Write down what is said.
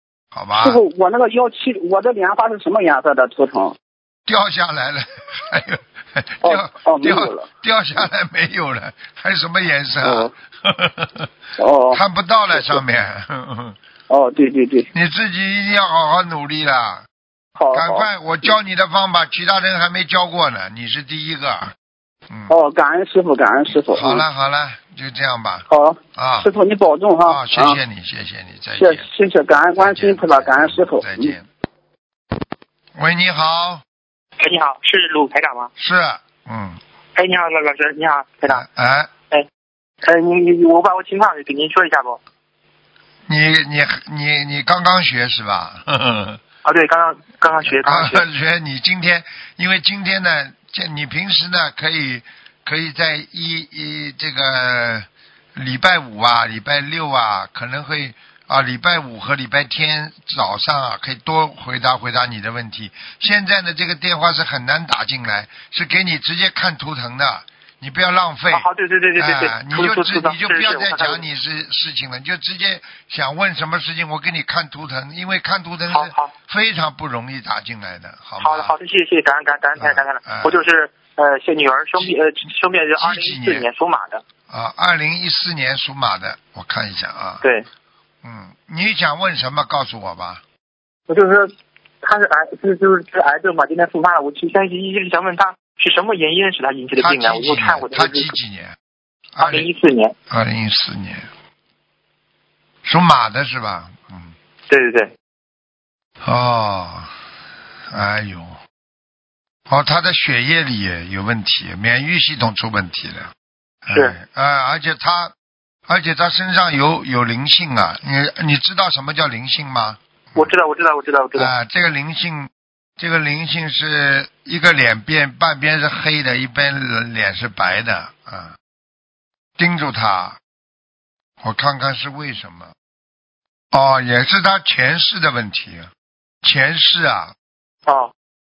好吧师，傅，我那个幺七，我的莲花是什么颜色的图腾？掉下来了， 还有哦掉哦，没有掉了。掉下来没有了，还什么颜色啊？ 哦看不到了上面，哦，对对对， 你自己一定要好好努力啦，好赶好。快，我教你的方法，其他人还没教过呢，你是第一个，嗯，哦，感恩师傅，感恩师傅。好嗯了好了，就这样吧，好，啊师傅你保重哈。啊，谢谢你，谢谢你，再谢见。谢谢，感恩观世音菩萨，再见感恩师傅。再嗯见。喂，你好，哎，你好，是鲁排长吗？是，嗯，哎，你好，老老师，你好，排长。哎，呃，你你我把我情况给您说一下不？你你你你刚刚学是吧？ 啊，对，刚刚刚刚学，刚刚刚学。刚啊 学，你今天因为今天呢，这你平时呢可以可以在一一这个礼拜五啊、礼拜六啊，可能会啊礼拜五和礼拜天早上啊，可以多回答回答你的问题。现在呢，这个电话是很难打进来，是给你直接看图腾的，你不要浪费。啊，好，对对对对对对啊，，你出就出直出的，你就是不要是再我看讲你是事情了，你就直接想问什么事情，我给你看图腾，因为看图腾好是好非常不容易打进来的，好吗？好的好的，谢谢谢谢，感恩感恩感恩嗯感恩了嗯。我就是呃，现女儿生病呃生病是二零几几一年四年属马的，啊，二零一四年属马的，我看一下啊。对，嗯，你想问什么？告诉我吧。我就是她是癌就是就是是癌症嘛，今天复发了，我去但是一直想问她是什么原因使她引起的他病呢？啊我几几又看我年？的他几几年？二零一四年，二零一四年，属马的是吧？嗯。对对对，哦，哎呦，哦，他的血液里也有问题，免疫系统出问题了。是哎，啊、而且他，而且他身上有有灵性啊，你你知道什么叫灵性吗？我知道我知道我知道我知道，啊、这个灵性，这个灵性是一个脸变半边是黑的，一边脸是白的啊、盯住他，我看看是为什么。哦，也是他前世的问题，啊前世啊，哦